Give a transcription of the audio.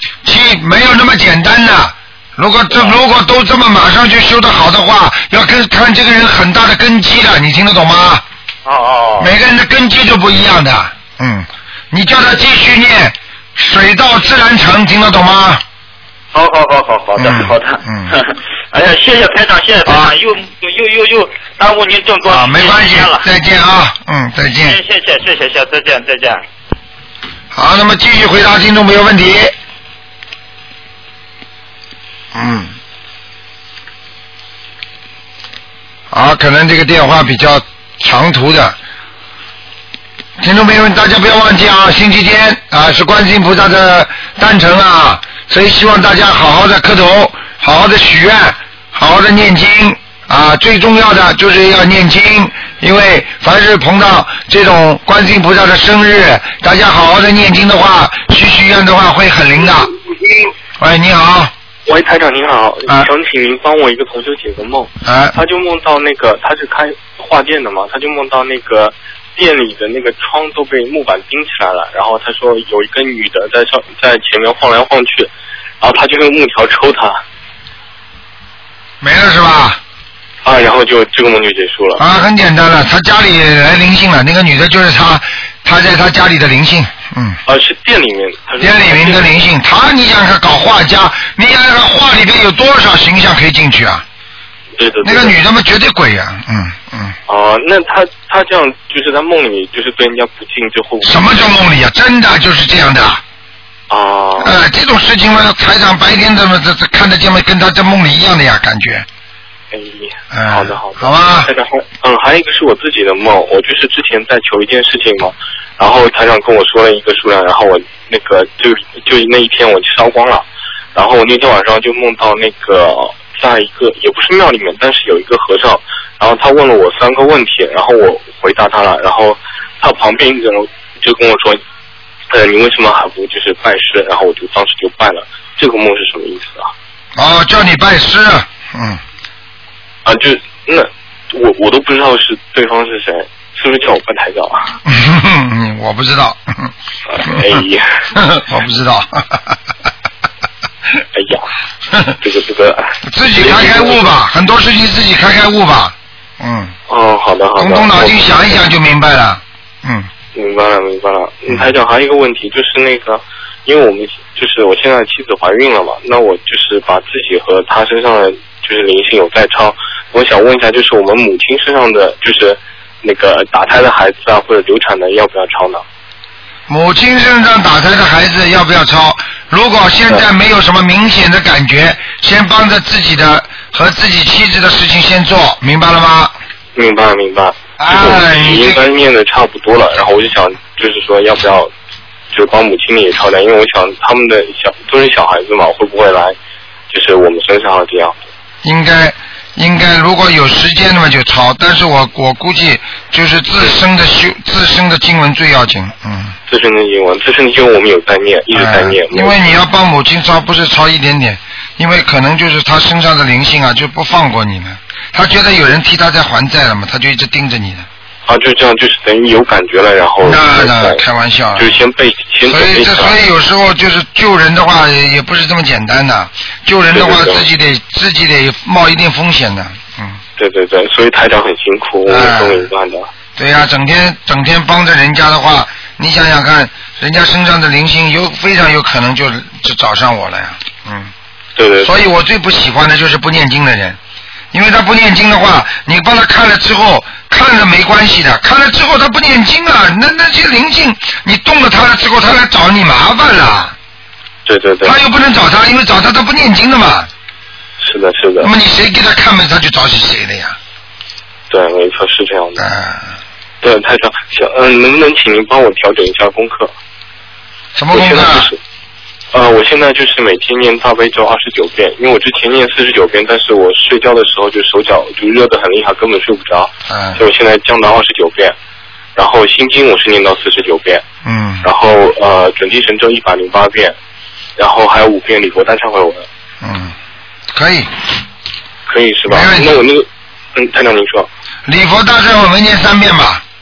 气没有那么简单的。如果这如果都这么马上就修得好的话，要跟看这个人很大的根基的，你听得懂吗？哦哦每个人的根基就不一样的。嗯，你叫他继续念，水到自然成，听得懂吗？好好好好好的嗯好的，嗯 哎呀，谢谢台长，谢谢台啊长，又又又又又耽误您这么多啊，没关系时间了，，再见啊，嗯，再谢见。谢谢谢谢谢，再见再见。好，那么继续回答听众朋友问题。嗯，好，可能这个电话比较长途的。听众朋友们，大家不要忘记啊，星期天啊是观世音菩萨的诞辰啊，所以希望大家好好的磕头，好好的许愿，好好的念经啊，最重要的就是要念经，因为凡是碰到这种观世音菩萨的生日，大家好好的念经的话，许许愿的话会很灵的。喂，你好，喂，台长您好，啊想请您帮我一个同修解个梦。啊他就梦到那个，他是开画店的嘛，他就梦到那个店里的那个窗都被木板钉起来了，然后他说有一个女的在上在前面晃来晃去，然后他就用木条抽她，没了是吧？啊，然后就这个梦就结束了。啊，很简单了，他家里来灵性了，那个女的就是他，他在他家里的灵性，嗯。啊，是店里面，他说店里面的灵性，他你想想看搞画家，你想想看画里边有多少形象可以进去啊？对的，对那的个女的嘛，绝对鬼啊，嗯嗯，哦、那他他这样就是在梦里就是对人家不敬，就会不会什么叫梦里啊？真的就是这样的，哦啊？呃，这种事情嘛，台长白天怎么这这看得见吗？跟他在梦里一样的呀，感觉，哎，嗯，好的好的，好吧台，长还嗯，还有一个是我自己的梦，我就是之前在求一件事情嘛，然后台长跟我说了一个数量，然后我那个就就那一天我就烧光了，然后我那天晚上就梦到那个在一个也不是庙里面，但是有一个和尚，然后他问了我三个问题，然后我回答他了，然后他旁边一个人就跟我说，呃，你为什么还不就是拜师？然后我就当时就拜了，这个梦是什么意思啊？哦，叫你拜师，嗯， 啊，就那我我都不知道是对方是谁，是不是叫我扮台长 啊？嗯我不知道，哎呀， 我不知道， 哎呀，这个这个，自己开开悟吧，很多事情自己开开悟吧，嗯，哦，好的好的，动动脑筋想一想就明白了，嗯。明白了明白了。嗯台长还有一个问题就是那个，因为我们就是我现在妻子怀孕了嘛，那我就是把自己和她身上的就是灵性有在抄，我想问一下，就是我们母亲身上的就是那个打胎的孩子啊，或者流产的要不要抄呢？母亲身上打胎的孩子要不要抄？如果现在没有什么明显的感觉，先帮着自己的和自己妻子的事情先做，明白了吗？明白明白，就是哎我已经这该念的差不多了，然后我就想，就是说要不要，就是帮母亲也抄点，因为我想他们的小都是小孩子嘛，会不会来，就是我们身上这样？应该应该，如果有时间的话就抄，但是我我估计就是自身的修自身的经文最要紧，嗯，自身的经文，自身的经文我们有在念，一直在念。哎因为你要帮母亲抄，不是抄一点点，因为可能就是她身上的灵性啊就不放过你了，她觉得有人替她在还债了嘛，她就一直盯着你了，啊，就这样，就是等于有感觉了，然后那那再开玩笑了就。是先背，先准所以备这起来所以有时候就是救人的话也也不是这么简单的，救人的话对对对自己得自己得冒一定风险的，嗯，对对对，所以台长很辛苦，我哎们都明白的。对呀、整天整天帮着人家的话，你想想看，人家身上的灵性有非常有可能就就找上我了呀，嗯，对对，所以我最不喜欢的就是不念经的人，因为他不念经的话，你帮他看了之后。看了没关系的，看了之后他不念经啊，那那些灵性，你动了他了之后，他来找你麻烦了，对对对，他又不能找他，因为找他他不念经的嘛。是的，是的那，么你谁给他看门，他就找起谁了呀？对，没错，是这样的。啊，对，台长，想嗯，能不能请您帮我调整一下功课？什么我功现课在就啊？是，呃，我现在就是每天念大悲咒二十九遍，因为我之前念四十九遍，但是我睡觉的时候就手脚就热得很厉害，根本睡不着，嗯所以我现在降到二十九遍。然后心经我是念到四十九遍，嗯然后呃准提神咒一百零八遍，然后还有五遍礼佛大忏悔文，嗯，可以。可以是吧没问？题那我那个，嗯，台长您说。礼佛大忏我们念三遍吧。